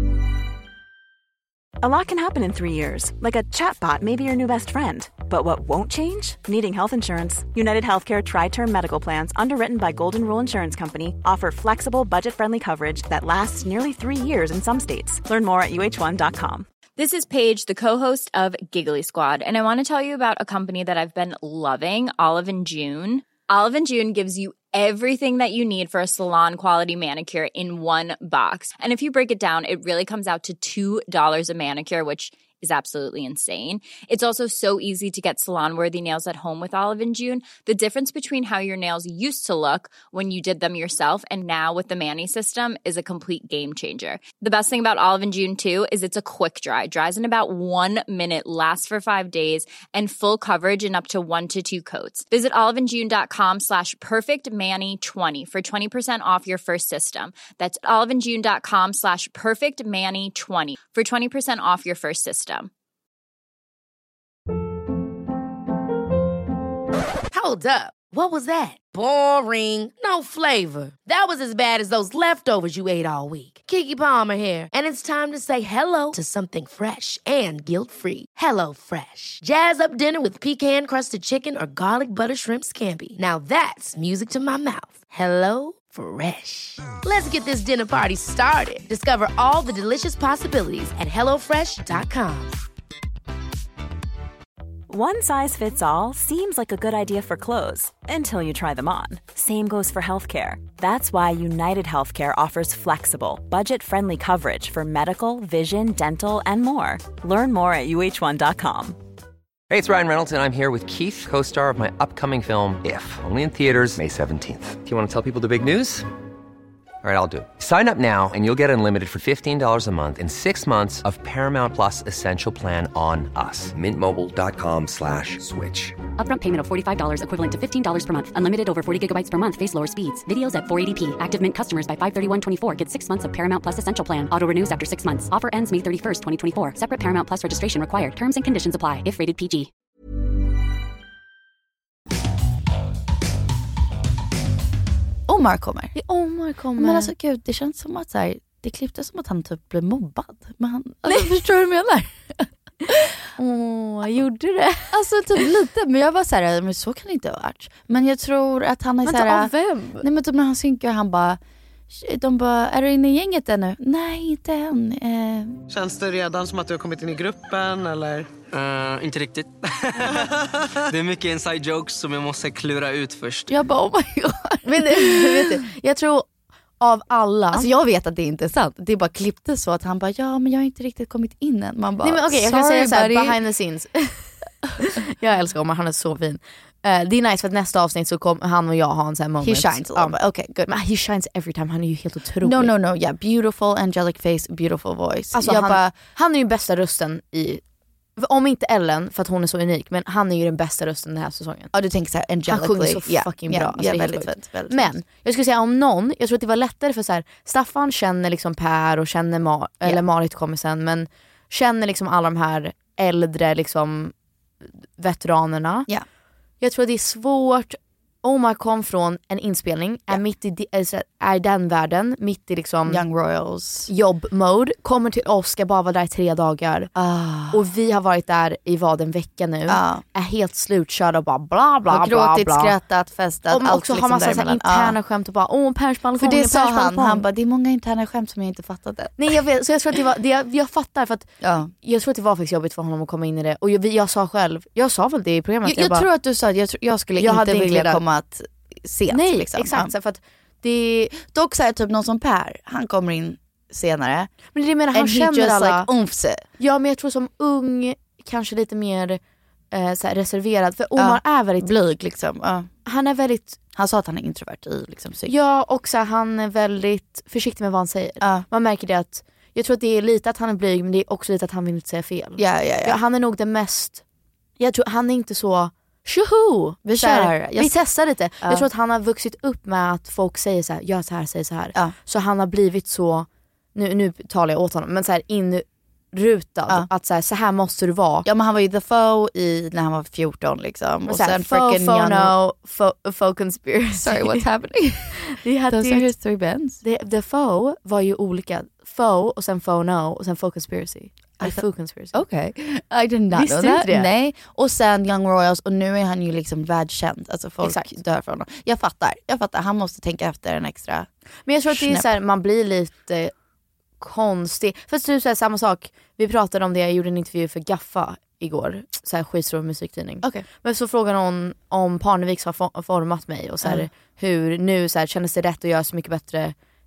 A lot can happen in three years, like a chatbot may be your new best friend. But what won't change? Needing health insurance. United Healthcare Tri Term Medical Plans, underwritten by Golden Rule Insurance Company, offer flexible, budget friendly coverage that lasts nearly three years in some states. Learn more at uh1.com. This is Paige, the co-host of Giggly Squad, and I want to tell you about a company that I've been loving, Olive and June. Olive and June gives you everything that you need for a salon quality manicure in one box. And if you break it down, it really comes out to $2 a manicure, which is absolutely insane. It's also so easy to get salon worthy nails at home with Olive and June. The difference between how your nails used to look when you did them yourself and now with the Manny system is a complete game changer. The best thing about Olive and June, too, is it's a quick dry. It dries in about one minute, lasts for five days, and full coverage in up to one to two coats. Visit oliveandjune.com slash perfectmanny20 for 20% off your first system. That's oliveandjune.com slash perfectmanny20 for 20% off your first system. Hold up. What was that? Boring. No flavor. That was as bad as those leftovers you ate all week. Kiki Palmer here, and it's time to say hello to something fresh and guilt-free. Hello Fresh. Jazz up dinner with pecan-crusted chicken or garlic butter shrimp scampi. Now that's music to my mouth. Hello Fresh. Let's get this dinner party started. Discover all the delicious possibilities at hellofresh.com. One size fits all seems like a good idea for clothes until you try them on. Same goes for healthcare. That's why United Healthcare offers flexible, budget friendly coverage for medical, vision, dental, and more. Learn more at uh1.com. Hey, it's Ryan Reynolds, and I'm here with Keith, co star of my upcoming film, If, only in theaters, May 17th. Do you want to tell people the big news? All right, I'll do it. Sign up now and you'll get unlimited for $15 a month in six months of Paramount Plus Essential Plan on us. Mintmobile.com slash switch. Upfront payment of $45 equivalent to $15 per month. Unlimited over 40 gigabytes per month. Face lower speeds. Videos at 480p. Active Mint customers by 531.24 get six months of Paramount Plus Essential Plan. Auto renews after six months. Offer ends May 31st, 2024. Separate Paramount Plus registration required. Terms and conditions apply if rated PG. Omar kommer. Omar kommer. Men alltså gud, det känns som att så här, det klipptes som att han typ blev mobbad. Men han, alltså, förstår du vad jag menar? Åh, gjorde det? Alltså typ lite, men jag var så här, men så kan det inte ha varit. Men jag tror att han är Vänta, så här. av vem? Nej men typ när han synkar, han bara, de bara, är du inne i gänget ännu? Nej inte än. Eh, Känns det redan som att du har kommit in i gruppen eller? Eh, inte riktigt. det är mycket inside jokes som jag måste klura ut först. jag bara, oh my god. Men, vet du, jag tror av alla... Alltså jag vet att det inte är sant. Det bara klipptes så att han bara, ja men jag har inte riktigt kommit in än. Man bara, Nej men okej jag kan sorry, säga såhär buddy. behind the scenes. jag älskar Omar, han är så fin. Eh, det är nice för att nästa avsnitt så kommer han och jag ha en sån här moment. He shines a little bit. okay, good. Men he shines every time, han är ju helt otrolig. No no no, yeah. Beautiful angelic face, beautiful voice. Alltså, jag han, bara, han är ju bästa rösten i, om inte Ellen för att hon är så unik, men han är ju den bästa rösten den här säsongen. ja du tänker såhär angelically. Han sjunger så yeah, fucking yeah, bra. Alltså, yeah, det är helt väldigt, väldigt, sjukt. väldigt Men jag skulle säga om någon, jag tror att det var lättare för så här, Staffan känner liksom Per och känner Ma- eller Marit kommer sen, men känner liksom alla de här äldre liksom, veteranerna. Jag tror det är svårt, Omar kom från en inspelning, är, mitt i, di- är så här- är i den världen, mitt i liksom Young Royals jobb-mode, kommer till oss, ska bara vara där i tre dagar. Ah. Och vi har varit där i vad, en vecka nu, är helt slutkörda och bara bla bla Har bla. gråtit, bla. skrattat, festat, och man allt också har liksom massa så här däremellan. interna Ja. skämt och bara åh Pers balkong, För det Pers sa han, balkong. han bara, det är många interna skämt som jag inte fattade. Nej jag vet, så jag tror att det var, det, jag, jag fattar för att jag tror att det var faktiskt jobbigt för honom att komma in i det. Och jag, jag sa själv, jag sa väl det i programmet. Jag, jag bara, tror att du sa att jag, tr- jag skulle Jag inte hade inte vilja velat- komma att sent. Nej, liksom. exakt, så för att det... Dock så här, typ någon som Per, han kommer in senare. Men det menar, han And he känner just alla. like oh. oompse. Ja men jag tror som ung, kanske lite mer eh, så här, reserverad. För Omar är väldigt... Blyg liksom. Ja. Han är väldigt... Han sa att han är introvert i liksom, psyk. Ja och så här, han är väldigt försiktig med vad han säger. Man märker det att, jag tror att det är lite att han är blyg men det är också lite att han vill inte säga fel. Ja, ja, ja. Han är nog den mest, jag tror han är inte så tjoho! Vi så här, kör. Jag- Vi testar lite. Ja. Jag tror att han har vuxit upp med att folk säger så här, gör så här, säger så här. Så han har blivit så, nu, nu talar jag åt honom, men så här inrutad. Att så här, så här måste du vara. Ja men han var ju the foe i, när han var 14 liksom. Och så här, faux, fröken faux Janno- no, faux, faux conspiracy. Sorry, what's happening? det hade Those ju- are his three bands. Det, the faux var ju olika. Faux och sen faux no och sen faux conspiracy. Eller Alltså- faux conspiracy. Okej. I did not Visste know du that. inte det? Nej. Och sen Young Royals och nu är han ju liksom världskänd. Alltså folk Exakt. dör för honom. Jag fattar, jag fattar. Han måste tänka efter en extra. Men jag tror att det är Snäpp. så här, man blir lite konstig. Fast typ så här, samma sak, vi pratade om det, jag gjorde en intervju för Gaffa igår, så här skitstor musiktidning. Men så frågade hon om Parneviks har fo- format mig och så här, Ja. hur nu så här, kändes det rätt att göra så mycket bättre